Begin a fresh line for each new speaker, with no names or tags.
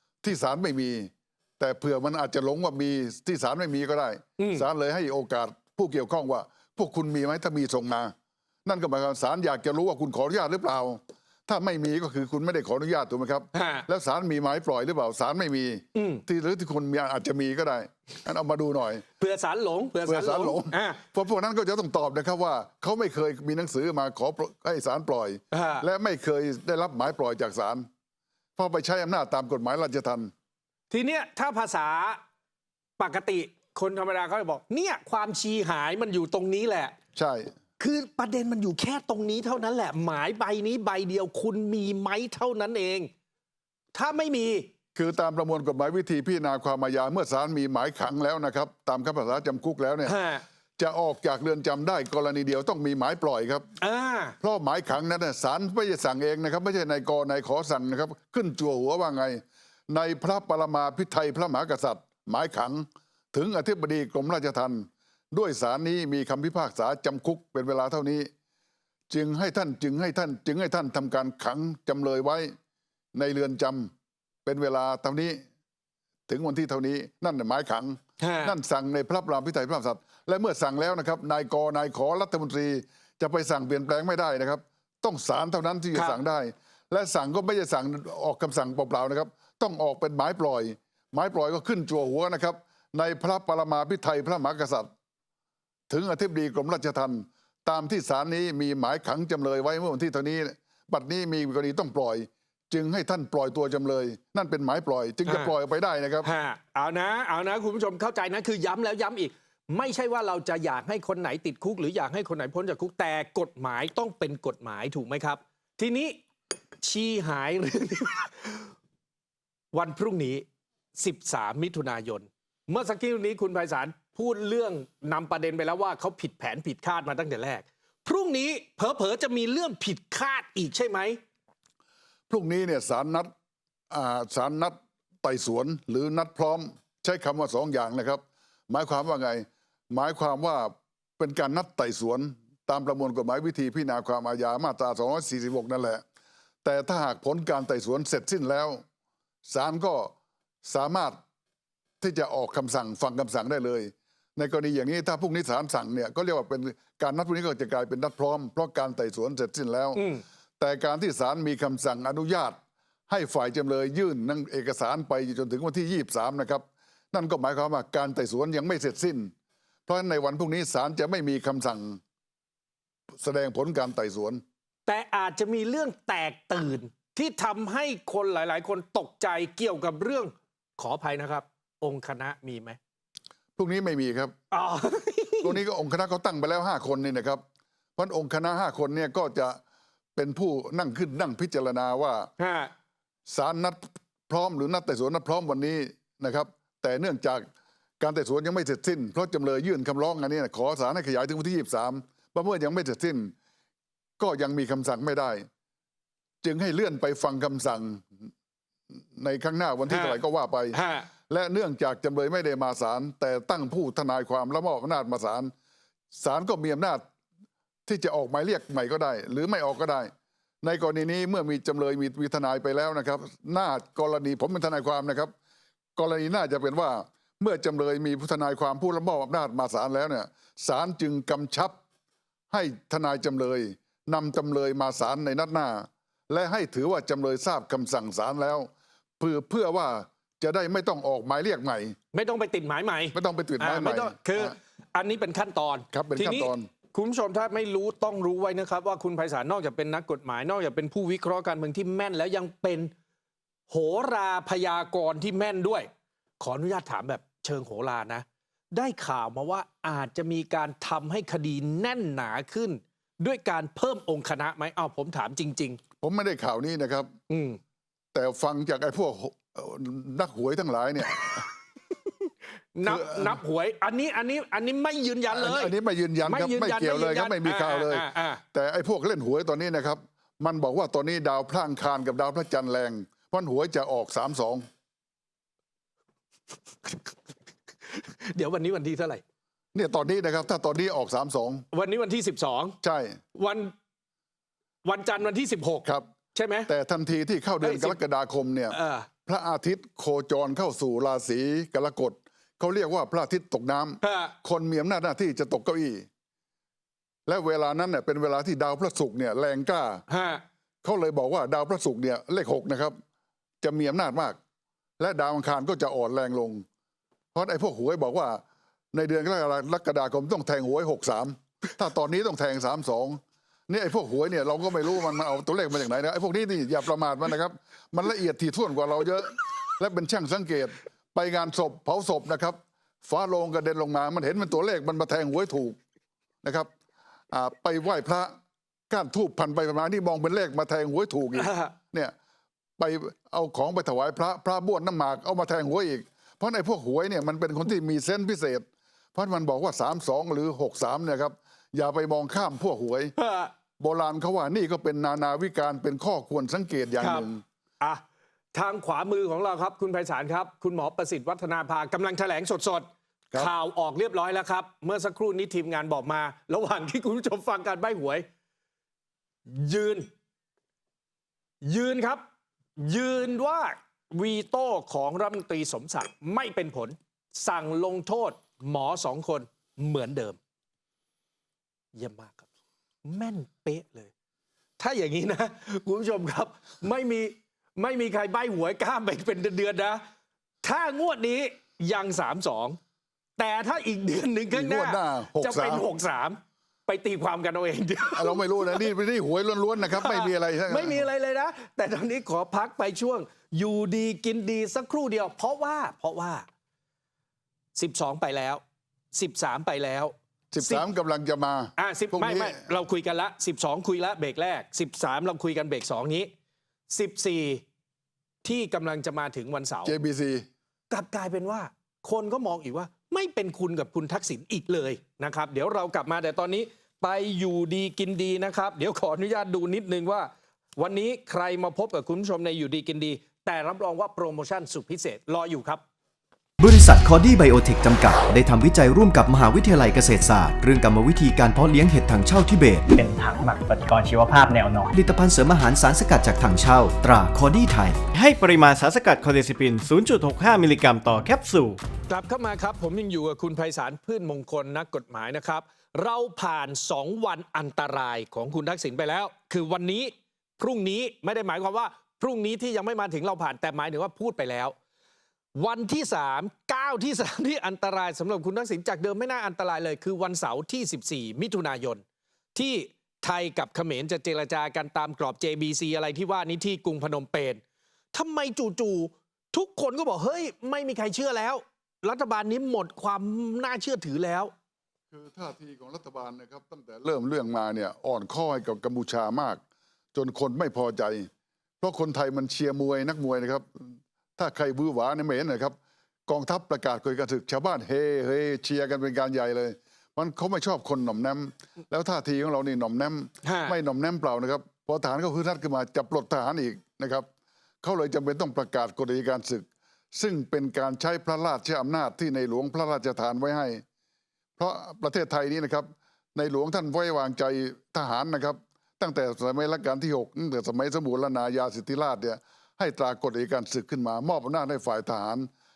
ที่ศาลไม่มี แต่เผื่อมันอาจจะหลงว่ามีที่ศาลไม่มีก็ได้
อืม
ศาลเลยให้โอกาสผู้เกี่ยวข้องว่า พวกคุณมีไหมถ้ามีส่งมา นั่นก็หมายความศาลอยากจะรู้ว่าคุณขออนุญาตหรือเปล่า ถ้าไม่มีก็คือคุณไม่ได้ขออนุญาตถูกไหมครับ
ฮะ
แล้วศาลมีหมายปล่อยหรือเปล่าศาลไม่มี
อืม
ที่หรือที่คุณมีอาจจะมีก็ได้ อันเอามาดูหน่อย
เผื่อศาลหลงเผื่อ
เพื่อ
ศา
ศา
ล
ล
ห
ห
ล
ล
ง
ง
อ่า
เพราะพวกนั้นก็จะต้องตอบนะครับว่าเขาไม่เคยมีหนังสือมาขอให้ศาลปล่อย
ฮะ
และไม่เคยได้รับหมายปล่อยจากศาลเพราะไปใช้อำนาจตามกฎหมายราชทัณฑ์
ทีเนี้ยถ้าภาษาปกติคนธรรมดาเขาจะบอก เนี่ยความชีหายมันอยู่ตรงนี้แหละ
ใช่
คือประเด็นมันอยู่แค่ตรงนี้เท่านั้นแหละ หมายใบนี้ใบเดียวคุณมีไหมเท่านั้นเอง ถ้าไม่มี
คือตามประมวลกฎหมายวิธีพิจารณาความอาญาเมื่อศาลมีหมายขังแล้วนะครับ ตามคำพิพากษาจำคุกแล้วเนี่ย
ฮะ
จะออกจากเรือนจำได้กรณีเดียวต้องมีหมายปล่อยครับ
อ่า
เพราะหมายขังนั้นน่ะศาลไม่ใช่สั่งเองนะครับ ไม่ใช่นายกนายขอสั่งนะครับ ขึ้นจั่วหัวว่าไง ในพระปรมาภิไธยพระมหากษัตริย์ หมายขัง ถึงอธิบดีกรมราชทัณฑ์ด้วยสารนี้มีคำพิพากษาจำคุกเป็นเวลาเท่านี้ จึงให้ท่านจึงให้ท่าน จึงให้ท่านทำการขังจำเลยไว้ ในเรือนจำ เป็นเวลาเท่านี้ถึงวันที่เท่านี้นั่นน่ะหมายขัง
ฮะ
นั่นสั่งในพระบรมพิไทยพระมหากษัตริย์และเมื่อสั่งแล้วนะครับ นายกนายขอรัฐมนตรีจะไปสั่งเปลี่ยนแปลงไม่ได้นะครับ ต้องศาลเท่านั้นที่จะ
ครับ
สั่งได้ และสั่งก็ไม่ใช่สั่งออกคำสั่งเปล่าๆนะครับ ต้องออกเป็นหมายปล่อย หมายปล่อยก็ขึ้นจั่วหัวนะครับ ในพระปรมาภิไธยพระมหากษัตริย์ ถึงอธิบดีกรมราชทัณฑ์ตามที่ศาลนี้มีหมายขังจำเลยไว้เมื่อวันที่เท่านี้ บัดนี้มีกรณีต้องปล่อย จึงให้ท่านปล่อยตัวจำเลย นั่นเป็นหมายปล่อย จึงจะ
ฮะ
ปล่อยออกไปได้นะครับ
ฮะเอานะ เอานะ คุณผู้ชมเข้าใจนะ คือย้ำแล้วย้ำอีก ไม่ใช่ว่าเราจะอยากให้คนไหนติดคุก หรืออยากให้คนไหนพ้นจากคุกแต่กฎหมายต้องเป็นกฎหมายถูกไหมครับ ทีนี้ชี้หายเรื่องนี้ วันพรุ่งนี้ 13 มิถุนายน เมื่อสักครู่นี้คุณไพศาลพูดเรื่องนำประเด็นไปแล้วว่าเขาผิดแผนผิดคาดมาตั้งแต่แรก พรุ่งนี้เผลอๆจะมีเรื่องผิดคาดอีกใช่ไหม
พรุ่งนี้เนี่ยศาลนัดอ่าศาลนัดไต่สวนหรือนัดพร้อม ใช้คำว่าสองอย่างนะครับ หมายความว่าไง หมายความว่าเป็นการนัดไต่สวน ตามประมวลกฎหมายวิธีพิจารณาความอาญามาตรา 246 นั่นแหละ แต่ถ้าหากผลการไต่สวนเสร็จสิ้นแล้วศาลก็สามารถที่จะออกคำสั่งฟังคำสั่งได้เลย ในกรณีอย่างนี้ถ้าพรุ่งนี้ศาลสั่งเนี่ยก็เรียกว่าเป็นการนัดพรุ่งนี้ก็จะกลายเป็นนัดพร้อมเพราะการไต่สวนเสร็จสิ้นแล้ว แต่การที่ศาลมีคำสั่งอนุญาต ให้ฝ่ายจำเลยยื่นนั่งเอกสารไปจนถึงวันที่ 23 นะครับ นั่นก็หมายความว่าการไต่สวนยังไม่เสร็จสิ้น เพราะฉะนั้นในวันพรุ่งนี้ศาลจะไม่มีคำสั่งแสดงผลการไต่สวน
แต่อาจจะมีเรื่องแตกตื่นที่ทำให้คนหลาย ๆ คนตกใจเกี่ยวกับเรื่องขออภัยนะครับ องค์คณะมีไหม
พรุ่งนี้ไม่มีครับ
อ๋อ
ตรงนี้ก็องค์คณะเขาตั้งไปแล้ว 5 คนนี่นะครับเพราะองค์คณะ 5 คนเนี่ยก็จะ เป็นผู้นั่งขึ้นนั่งพิจารณาว่า
ฮะ
ศาลนัดพร้อมหรือนัดไต่สวนนัดพร้อมวันนี้นะครับ แต่เนื่องจากการไต่สวนยังไม่เสร็จสิ้น เพราะจำเลยยื่นคำร้องอันนี้นะขอศาลให้ขยายถึงวันที่ 23เพราะเมื่อยังไม่เสร็จสิ้น ก็ยังมีคำสั่งไม่ได้ จึงให้เลื่อนไปฟังคำสั่งในข้างหน้าวันที่
ฮะ
เท่าไหร่ก็ว่าไป
ฮะ
และเนื่องจากจำเลยไม่ได้มาศาลแต่ตั้งผู้ทนายความและมอบอำนาจมาศาลศาลก็มีอำนาจ ที่จะออกหมายเรียกใหม่ก็ได้ หรือไม่ออกก็ได้ ในกรณีนี้เมื่อมีจำเลยมีมีทนายไปแล้วนะครับน่ากรณีผมเป็นทนายความนะครับ กรณีน่าจะเป็นว่าเมื่อจำเลยมีผู้ทนายความผู้รับมอบอำนาจมาศาลแล้วเนี่ยศาลจึงกำชับให้ทนายจำเลยนำจำเลยมาศาลในนัดหน้า และให้ถือว่าจำเลยทราบคำสั่งศาลแล้ว เพื่อเพื่อว่าจะได้ไม่ต้องออกหมายเรียกใหม่
ไม่ต้องไปติดหมายใหม่
ไม่ต้องไปติดหมาย
อ่า
ใหม่
ไม่ต้องคือ
ฮะ
อันนี้เป็นขั้นตอน
ครับเป็น
ที
ขั้นตอน
คุณผู้ชมถ้าไม่รู้ต้องรู้ไว้นะครับ ว่าคุณไพศาลนอกจากเป็นนักกฎหมาย นอกจากเป็นผู้วิเคราะห์การเมืองที่แม่น แล้วยังเป็นโหราพยากรณ์ที่แม่นด้วย ขออนุญาตถามแบบเชิงโหรานะ ได้ข่าวมาว่าอาจจะมีการทำให้คดีแน่นหนาขึ้น ด้วยการเพิ่มองค์คณะไหมเอาผมถามจริง
ผมไม่ได้ข่าวนี้นะครับ
ๆอืม
แต่ฟังจากไอ้พวกเอ่อนักหวยทั้งหลายเนี่ย
นับ
คือ
นับหวย อันนี้อันนี้อันนี้ไม่ยืนยันเลย
อันนี้ไม่ยืนยันครับ
ยืน
ไม่
ยัน
เกี่ยวเลยครับ
น
ไม่มีข่าวเลย
อ่อ่า
แต่ไอ้พวกเล่นหวยตอนนี้นะครับ มันบอกว่าตอนนี้ดาวพระอังคารกับดาวพระจันทร์แรงเพราะหวยจะออกสามสอง
เดี๋ยววันนี้วันที่เท่าไหร่
เนี่ยตอนนี้นะครับ ถ้าตอนนี้ออกสามสอง
วันนี้วันที่12
ใช่
วันวันจันทร์วันที่16
ครับ
ใช่ไหม
แต่ทันทีที่เข้าเดือน
เอ้ย
ก
สิบ
รกฎาคมเนี่ย
เออ
พระอาทิตย์โคจรเข้าสู่ราศีกรกฎ เขาเรียกว่าพระอาทิตย์ตกน้ำ
ฮะ
คนมีอำนาจหน้าที่จะตกเก้าอี้ และเวลานั้นเนี่ยเป็นเวลาที่ดาวพระศุกร์เนี่ยแรงกล้า
ฮะ
เขาเลยบอกว่าดาวพระศุกร์เนี่ยเลขหกนะครับ จะมีอำนาจมาก และดาวอังคารก็จะอ่อนแรงลง เพราะไอ้พวกหวยบอกว่า ในเดือนกรกฎาคมต้องแทงหวยหกสามถ้าตอนนี้ต้องแทงสามสองนี่ไอ้พวกหวยเนี่ยเราก็ไม่รู้มันมันเอาตัวเลขมาจากไหนนะไอ้พวกนี้นี่อย่าประมาทมันนะครับ มันละเอียดถี่ถ้วนกว่าเราเยอะ และเป็นช่างสังเกต ไปงานศพเผาศพนะครับฟ้าโลงกระเด็นลงมา มันเห็นเป็นตัวเลขมันมาแทงหวยถูกนะครับอ่าไปไหว้พระก้านทูบพันไปประมาณนี่มองเป็นเลขมาแทงหวยถูกอีกเนี่ยไปเอาของไปถวายพระพระบ้วนน้ำหมากเอามาแทงหวยอีก เพราะในพวกหวยเนี่ยมันเป็นคนที่มีเซนส์พิเศษ เพราะมันบอกว่า3 2หรือ6 3เนี่ยครับอย่าไปมองข้ามพวกหวย
ฮะ
โบราณเขาว่านี่ก็เป็นนานาวิการเป็นข้อควรสังเกตอย่าง
ครั
ห
บ
นึ่ง
อะ ทางขวามือของเราครับ คุณไพศาลครับ คุณหมอประสิทธิ์วัฒนาภากำลังแถลงสด
ครับ
ๆข่าวออกเรียบร้อยแล้วครับ เมื่อสักครู่นี้ทีมงานบอกมา ระหว่างที่คุณผู้ชมฟังการใบ้หวย ยืน ยืนครับ ยืนว่าวีโต้ของรัฐมนตรีสมศักดิ์ไม่เป็นผล สั่งลงโทษหมอสองคนเหมือนเดิม เยี่ยมมากครับ แม่นเป๊ะเลย ถ้าอย่างนี้นะ คุณผู้ชมครับ ไม่มี ไม่มีใครใบหวยกล้ามไปเป็นเดือนๆนะ ถ้างวดนี้ยังสามสองแต่ถ้าอีกเดือนหนึ่งข้างหน้า
อีกงวดหน้า63
จะเป็นหกสามไปตีความกันเอาเอง
เราไม่รู้นะนี่นี่หวยล้วนๆนะครับ ไม่มีอะไรทั้งนั้น
ไม่มีอะไรเลยนะ แต่ตอนนี้ขอพักไปช่วง อยู่ดีกินดีสักครู่เดียว เพราะว่า เพราะว่า 12 ไปแล้ว 13 ไปแล้ว
สิบสามกำลังจะมา
อะสิบ
พรุ่ง
ไม่
นี้
ไม่เราคุยกันละ 12 คุยละเบรกแรก 13 เราคุยกันเบรกสองนี้ 14 ที่กำลังจะมาถึงวันเสาร์
JBC
กลับกลายเป็นว่า คนก็มองอีกว่าไม่เป็นคุณกับคุณทักษิณอีกเลยนะครับ เดี๋ยวเรากลับมาแต่ตอนนี้ไปอยู่ดีกินดีนะครับ เดี๋ยวขออนุญาตดูนิดนึงว่า วันนี้ใครมาพบกับคุณผู้ชมในอยู่ดีกินดี แต่รับรองว่าโปรโมชั่นสุดพิเศษรออยู่ครับ
บริษัทคอดี้ไบโอเทคจำกัด ได้ทำวิจัยร่วมกับมหาวิทยาลัยเกษตรศาสตร์ เรื่องกรรมวิธีการเพาะเลี้ยงเห็ดถังเช่าทิเบต
เป็นถังหมักปฏิกรณ์ชีวภาพแนวนอน
ผลิตภัณฑ์เสริมอาหารสารสกัดจากถังเช่า ตราคอดี้ไทย
ให้ปริมาณสารสกัดคอเดซิปิน 0.65 มิลลิกรัมต่อแคปซูล
กลับเข้ามาครับ ผมยังอยู่กับคุณไพศาลพืชมงคลนักกฎหมายนะครับ เราผ่าน 2 วันอันตรายของคุณทักษิณไปแล้ว คือวันนี้พรุ่งนี้ไม่ได้หมายความว่า พรุ่งนี้ที่ยังไม่มาถึงเราผ่านแต่หมายถึงว่าพูดไปแล้ว วันที่3 9ที่3ที่อันตรายสำหรับคุณทักษิณจากเดิมไม่น่าอันตรายเลย คือวันเสาร์ที่ 14 มิถุนายน ที่ไทยกับเขมรจะเจรจากันตามกรอบ JBC อะไรที่ว่านี้ที่กรุงพนมเปญทำไมจู่ๆทุกคนก็บอกเฮ้ย ไม่มีใครเชื่อแล้ว รัฐบาลนี้หมดความน่าเชื่อถือแล้ว
คือท่าทีของรัฐบาลนะครับตั้งแต่เริ่มเรื่องมาเนี่ยอ่อนข้อให้กับกัมพูชามาก จนคนไม่พอใจ เพราะคนไทยมันเชียร์มวยนักมวยนะครับ ถ้าใครบื้อหวาเนี่ยไม่เห็นนะครับกองทัพประกาศกฎการศึกชาวบ้านเฮเฮเชียร์กันเป็นการใหญ่เลย มันเขาไม่ชอบคนหน่อมแนมแล้วท่าทีของเรานี่หน่อมแนม
ฮะ
ไม่หน่อมแนมเปล่านะครับพอทหารเขาคือทัดขึ้นมาจะปลดทหารอีกนะครับเขาเลยจำเป็นต้องประกาศกฎอัยการศึก ซึ่งเป็นการใช้พระราชอำนาจที่ในหลวงพระราชทานไว้ให้ เพราะประเทศไทยนี้นะครับ ในหลวงท่านไว้วางใจทหารนะครับ ตั้งแต่สมัยรัชกาลที่6ตั้งแต่สมัยสมุรนายาสิทธิราชเนี่ย ให้ตรากฎอัยการศึกขึ้นมา มอบอำนาจให้ฝ่ายทหาร